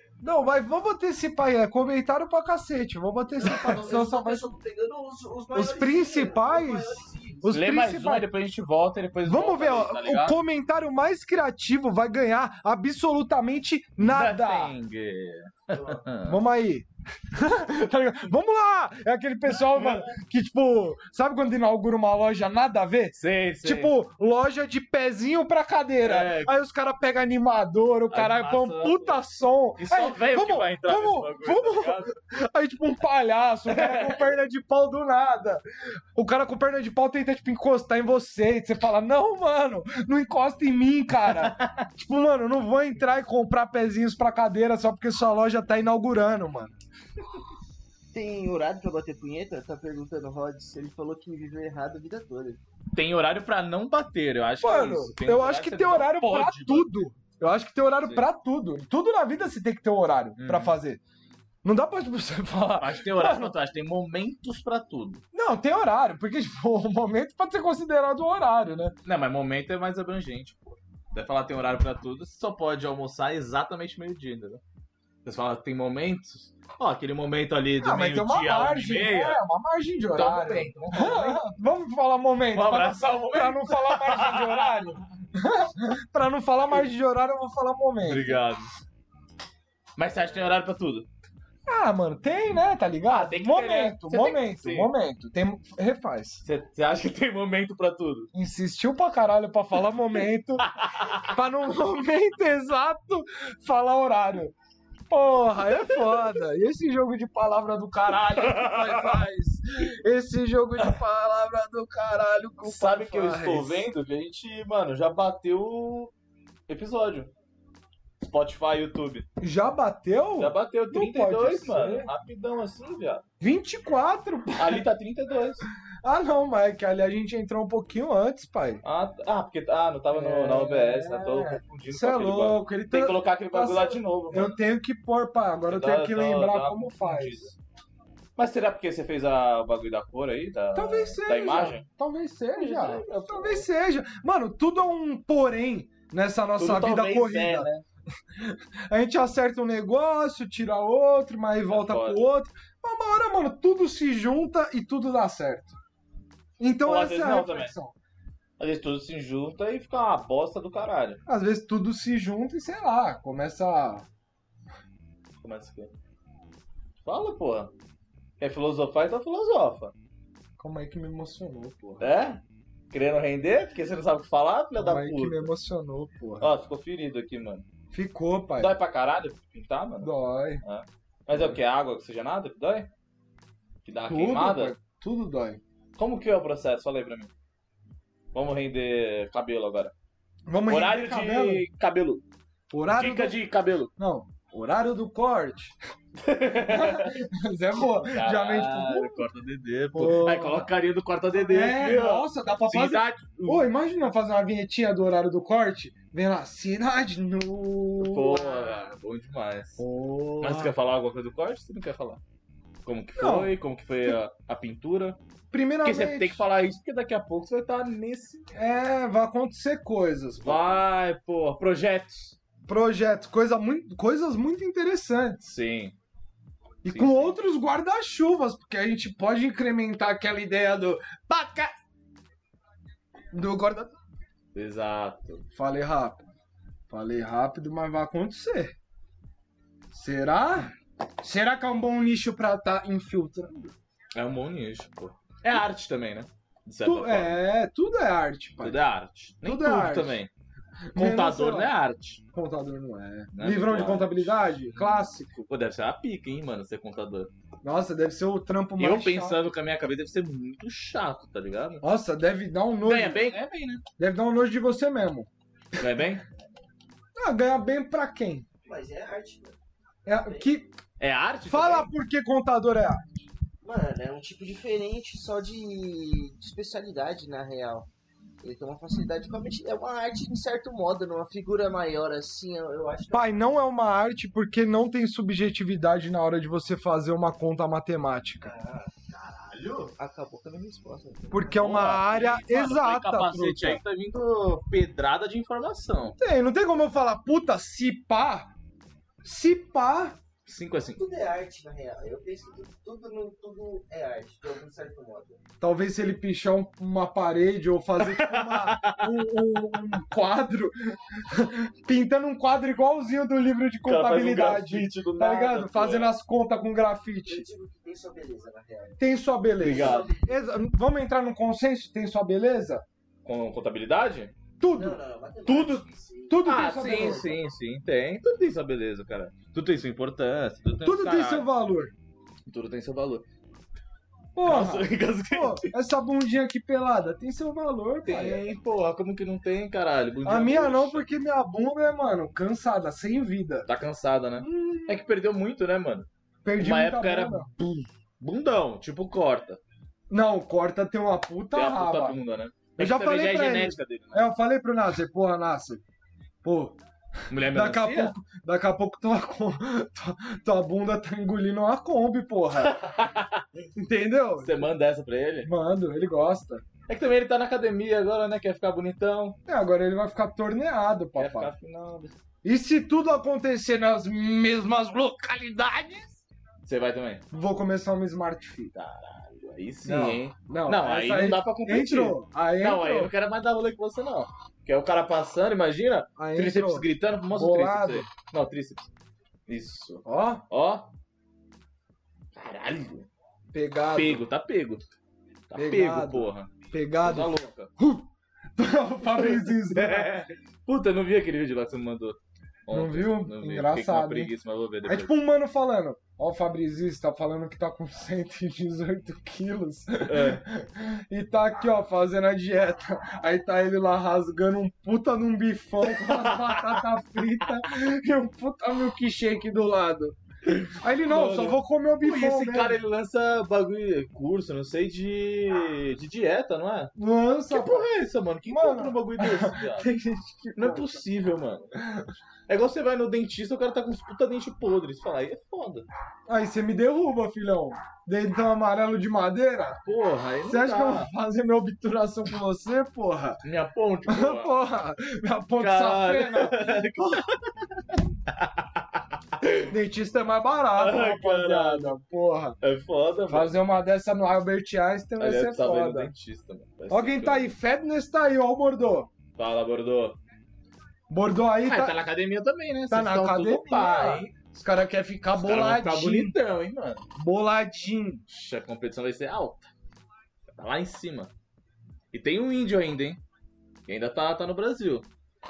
Não, mas vamos antecipar aí. É comentário pra cacete. Vamos é, antecipar. senão só vai... pegando os, né, Os principais. Os Lê mais uma e principais. depois a gente volta e depois. Vamos volta ver, aí, ó. tá o ligado? comentário mais criativo vai ganhar absolutamente nada. Nothing. Vamos aí. Tá ligado? Vamos lá! É aquele pessoal, mano, que tipo, sabe quando inaugura uma loja nada a ver? Sei, sei. Tipo, loja de pezinho pra cadeira. É. Aí os caras pegam animador, o caralho, põe um massa, puta som. E só Aí, velho que é, vamos, vai entrar nesse vamos, bagulho, vamos. tá ligado? Aí, tipo, um palhaço, o cara com perna de pau do nada. O cara com perna de pau tenta, tipo, encostar em você. E você fala, não, mano, não encosta em mim, cara. tipo, mano, eu não vou entrar e comprar pezinhos pra cadeira só porque sua loja tá inaugurando, mano. Tem horário pra bater punheta? Tá perguntando o Rods. Ele falou que viveu errado a vida toda. Tem horário pra não bater, eu acho que é Mano, isso. Tem eu horário acho que você tem não horário pra é pode tudo. Eu acho que tem horário Sim. pra tudo. Tudo na vida você tem que ter um horário pra Uhum. fazer. Não dá pra tipo, você falar, bater. Acho que tem horário pra tudo, acho que tem momentos pra tudo. Não, tem horário, porque, tipo, o momento pode ser considerado um horário, né? Não, mas momento é mais abrangente, pô. Vai falar tem horário pra tudo, você só pode almoçar exatamente meio-dia, entendeu? Você fala tem momentos? Ó, aquele momento ali do Ah, mas tem uma meio-dia a uma e margem, meia. é, uma margem de Então, horário. bem, então, Vamos falar um momento. vamos pra, abraçar o não, momento. pra não falar margem de horário. pra não falar margem de horário, eu vou falar momento. Obrigado. Mas você acha que tem horário pra tudo? Ah, mano, tem, né? Tá ligado? Ah, tem que ter, né? momento, Você tem que- momento, sim. momento. Tem, refaz. Você, você acha que tem momento pra tudo? Insistiu pra caralho pra falar momento. pra no momento exato falar horário. Porra, é foda. E esse jogo de palavra do caralho que o pai faz? Esse jogo de palavra do caralho que o pai Sabe que eu faz? estou vendo que a gente, mano, já bateu o episódio. Spotify, YouTube. Já bateu? Já bateu pode 32, ser. mano. Rapidão assim, viado. 24? pô. Ali tá 32. Ah, não, mas é que ali a gente entrou um pouquinho antes, pai. Ah, tá- ah, porque ah, não tava no, na OBS, né? Tô confundindo Você com é aquele bagulho. louco. Ele Tem que tá- colocar aquele bagulho lá de novo, mano. Eu tenho que pôr, pá. Agora eu Dá- tenho que dá- um lembrar dá uma como confundida. faz. Mas será porque você fez a o bagulho da cor aí? Da, Talvez seja. Da imagem? Talvez seja. Talvez seja. Mano, tudo é um porém nessa nossa Tudo vida talvez corrida. é, né? A gente acerta um negócio, tira outro, mas volta É foda. pro outro. Mas uma hora, mano, tudo se junta e tudo dá certo. Então Ou às essa é vezes a não também. reflexão. Às vezes tudo se junta e fica uma bosta do caralho. Às vezes tudo se junta e sei lá, começa. a- Começa aqui. Fala, porra. Quer filosofar, então filosofa. Calma aí é que me emocionou, porra. É? Querendo render? Porque você não sabe o que falar, filha da Calma aí é que me puta. emocionou, porra. Ó, ficou ferido aqui, mano. Ficou, pai. Dói pra caralho pintar, mano? Dói. Mas é o que? Água oxigenada que dói? Que dá uma Tudo, queimada? pai. Tudo dói. Como que é o processo? Fala aí pra mim. Vamos render cabelo agora. Vamos Horário render cabelo? de cabelo. Horário Dica do... de cabelo. Não, horário do corte. Mas é boa. Já vem tipo... Caralho, corta DD, Pô. pô. Aí coloca a carinha do corta DD É, aqui, ó. nossa, dá pra fazer. Cidade. Pô, imagina fazer uma vinhetinha do horário do corte. Vem lá, cidade no... Pô, é bom demais. Pô. Mas você quer falar alguma coisa do corte? Você não quer falar? Como que Não. foi? Como que foi a, a pintura? Porque Primeiramente, você tem que falar isso, porque daqui a pouco você vai estar nesse. é, vai acontecer coisas. Vai, pô, projetos. Projetos, coisa muito, coisas muito interessantes. Sim. E Sim, com sim. outros guarda-chuvas, porque a gente pode incrementar aquela ideia do... Paca... Do guarda... Exato. Falei rápido. Falei rápido, mas vai acontecer. Será? Será que é um bom nicho pra tá infiltrando? É um bom nicho, pô. É arte também, né? De certa Tu, forma. é, tudo é arte, pai. Tudo é arte. Nem Tudo tudo, é arte. também. Menos, sei Contador lá. não é arte. Contador não é. Não é Livrão de verdade. contabilidade? Clássico. Pô, deve ser uma pica, hein, mano, ser contador. Nossa, deve ser o trampo E mais eu chato. pensando com a minha cabeça deve ser muito chato, tá ligado? Nossa, deve dar um nojo. Ganha bem? Ganha bem, né? Deve dar um nojo de você mesmo. Ganha bem? Ah, ganhar bem pra quem? Mas é arte, mano. É, que, É arte? fala também? por que contador é arte. Mano, é um tipo diferente só de, de especialidade, na real. Ele tem uma facilidade com a mente. É uma arte, de certo modo, numa figura maior, assim, eu, eu acho. Pai, não é uma arte porque não tem subjetividade na hora de você fazer uma conta matemática. Acabou com a minha resposta. Porque é uma Porra, área mano, exata. tem capacete truta. aí que tá vindo pedrada de informação. Tem, não tem como eu falar, puta, se pá. Se pá. 5 a 5. Tudo é arte, na real. Eu penso que tudo, no- tudo é arte, de algum certo modo. Talvez se ele pichar um- uma parede ou fazer tipo uma- um, um- um quadro, pintando um quadro igualzinho do livro de contabilidade. do tá ligado? Fazendo as contas com grafite. Eu digo que tem sua beleza, na real. Tem sua beleza. Obrigado. Exa- Vamos entrar num consenso? Tem sua beleza? Com contabilidade? Tudo. Não, não, não. matemática, Tudo- isso- Tudo ah, tem sua sim, beleza. sim, sim, tem. Tudo tem sua beleza, cara. Tudo tem sua importância. Tudo tem, Tudo tem caralho. seu valor. Tudo tem seu valor. Porra. engasguei. Pô, essa bundinha aqui pelada tem seu valor, pai. Tem, porra, como que não tem, caralho? Bom A dia, minha poxa. não, porque minha bunda é, mano, cansada, sem vida. Tá cansada, né? Hum. É que perdeu muito, né, mano? Perdi Uma muita época era bunda. Bundão, tipo corta. Não, corta tem uma puta tem a puta Tá raba. bunda, né? Eu É já que também falei já pra é ele. genética dele, né? É, eu falei pro Nasser, porra, Nasser. Pô, Mulher daqui a, É melancia? pouco, daqui a pouco tua, com- tua, tua bunda tá engolindo uma Kombi, porra. Entendeu? Você manda essa pra ele? Mando, ele gosta. É que também ele tá na academia agora, né? Quer ficar bonitão, É, agora ele vai ficar torneado, quer papai. ficar final. E se tudo acontecer nas mesmas localidades, Você vai também? vou começar uma Smart Fit. Aí sim, Não. hein? Não, Não, essa aí não dá pra competir. Entrou. Aí entrou. Não, aí eu não quero mais dar rolê com você, não. Que é o cara passando, imagina, Aí tríceps entrou. gritando, mostra Bolado. o tríceps aí. Não, tríceps. Isso. Ó, Ó. Caralho. pegado. Pego, tá pego. Tá Pegado. pego, porra. Tá Pegado. louca. o Fabrizinho. né? É. Puta, eu não vi aquele vídeo lá que você me mandou. Não viu? Não vi. Fiquei com Engraçado, uma hein? preguiça, mas vou ver É depois. tipo um mano falando. Ó, o Fabrizista falando que tá com 118 quilos É. e tá aqui, ó, fazendo a dieta. Aí tá ele lá rasgando um puta num bifão com uma batata frita e um puta milkshake do lado. Aí ele, não, Mano. só vou comer o Pô, bifão. e esse mesmo. cara, ele lança bagulho, curso, não sei, de, de dieta, não é? Lança. Que porra é essa, mano? Quem Mano. compra um bagulho desse, cara? Tem gente que Não é compra. possível, mano. É igual você vai no dentista, o cara tá com uns puta dente podre. Você fala, aí é foda. Aí você me derruba, filhão. Dentão amarelo de madeira. Porra, aí não Você acha dá. que eu vou fazer minha obturação com você, porra? Minha ponte, porra. Porra, minha ponte Caralho. safena. Dentista é mais barato, Ah, rapaziada. Porra. É foda, mano. Fazer uma dessa no Albert Einstein vai Aliás, tá ser precisava ir no é foda. dentista, mano. Vai Ó ser quem foda. tá aí. Fedness tá aí, ó o Bordô. Fala, Bordeaux. Bordô aí Ah, tá... tá na academia também, né? Tá Vocês na estão tudo academia. pá, hein? Os caras querem ficar Os caras vão boladinho. ficar bonitão, hein, mano? Boladinho. Ixi, a competição vai ser alta. Tá lá em cima. E tem um índio ainda, hein? Que ainda tá, tá no Brasil.